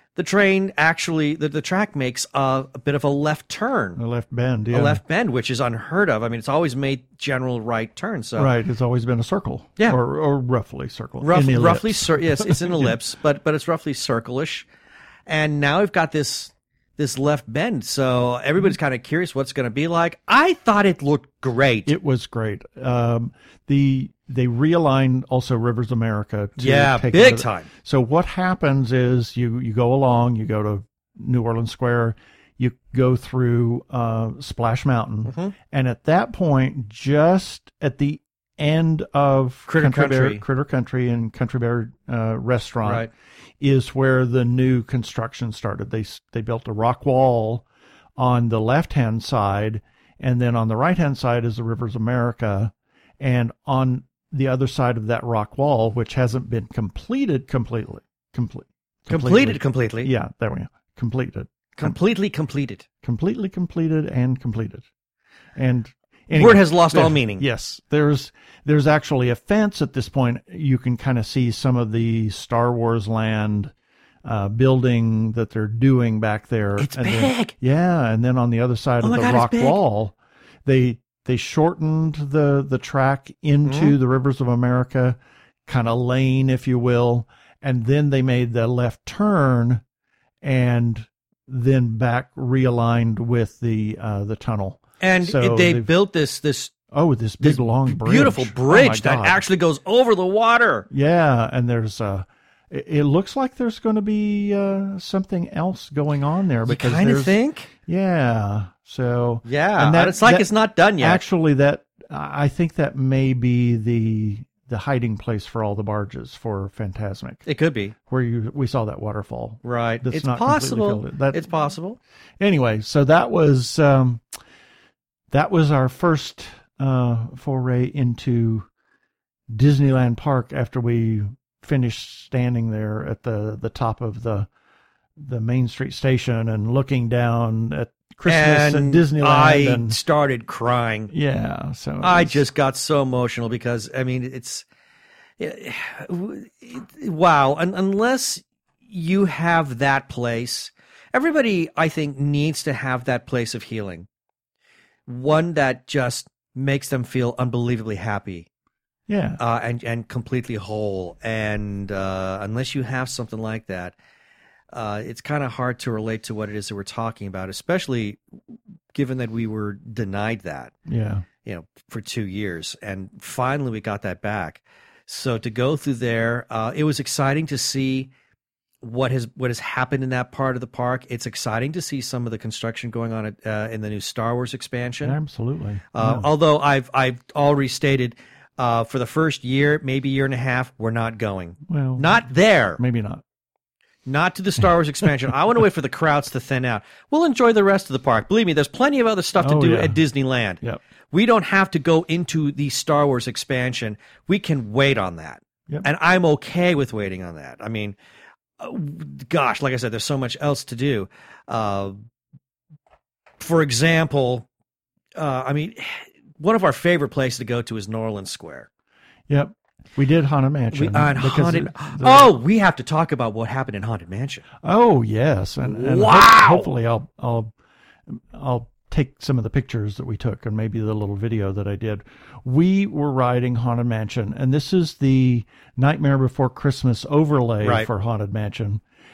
the train actually the, the track makes a, a bit of a left turn The left bend, Oh, yeah, a left bend which is unheard of i mean it's always made general right turn so right. It's always been a circle, Yeah. or, or roughly circle, rough, an ellipse. roughly cir- yes it's an ellipse but but it's roughly circle-ish and now we've got this this left bend so everybody's Mm-hmm. kind of curious what's going to be like i thought it looked great It was great. Um, the they realigned also Rivers America. To yeah take big into- time So what happens is you you go along, you go to New Orleans Square, you go through uh, Splash Mountain, Mhm. and at that point, just at the end of Critter Country Bear- Country. Critter Country and Country Bear uh, Restaurant Right. is where the new construction started. They s- they built a rock wall on the left hand side, and then on the right hand side is the Rivers America, and on the other side of that rock wall, which hasn't been completed completely, complete, completed completely yeah, there we go, completed, completely completed. completely completed, and completed, and Word has lost all there- meaning. Yes, there's there's actually a fence at this point. You can kind of see some of the Star Wars land uh, building that they're doing back there. It's And then- big. yeah, and then on the other side Oh of my the God, it's rock big. wall, they they shortened the the track into Mm-hmm. the Rivers of America kind of lane, if you will, and then they made the left turn and then back realigned with the uh, the tunnel. And So it- they they've- built this this Oh, this big long bridge. Beautiful Oh, my bridge that God. actually goes over the water. Yeah, and there's uh it, it looks like there's going to be uh something else going on there because kind of there's- think? Yeah. So Yeah. and that- it's like that- it's not done yet. Actually, that I I think that may be the the hiding place for all the barges for Fantasmic, it could be. where you we saw that waterfall. Right. That's it's not completely possible. filled. That- it's possible. Anyway, so that was um, that was our first uh, foray into Disneyland Park after we finished standing there at the the top of the the Main Street station and looking down at Christmas and, Disneyland. I and, started crying. yeah, so it I was- just got so emotional because I mean it's it- it- wow. Un- unless you have that place, everybody I think needs to have that place of healing, one that just makes them feel unbelievably happy yeah. uh, and and completely whole. And uh, unless you have something like that, uh, it's kind of hard to relate to what it is that we're talking about, especially given that we were denied that Yeah. you know for two years and finally we got that back so to go through there uh, it was exciting to see what has what has happened in that part of the park it's exciting to see some of the construction going on at, uh, in the new star wars expansion Absolutely. uh, Yeah. although i've i've already stated uh, for the first year maybe year and a half we're not going well, not there maybe not. not to the Star Wars expansion. I want to wait for the crowds to thin out. We'll enjoy the rest of the park. Believe me, there's plenty of other stuff to Oh, do yeah. at Disneyland. Yep. We don't have to go into the Star Wars expansion. We can wait on that. Yep. And I'm okay with waiting on that. I mean, uh, gosh, like I said, there's so much else to do. Uh, for example, uh, I mean, one of our favorite places to go to is New Orleans Square. Yep. We did Haunted Mansion. We, on because Haunted, it- the- oh, we have to talk about what happened in Haunted Mansion. Oh yes, and, and ho- Wow! hopefully I'll I'll I'll take some of the pictures that we took and maybe the little video that I did. We were riding Haunted Mansion, and this is the Nightmare Before Christmas overlay Right. for Haunted Mansion,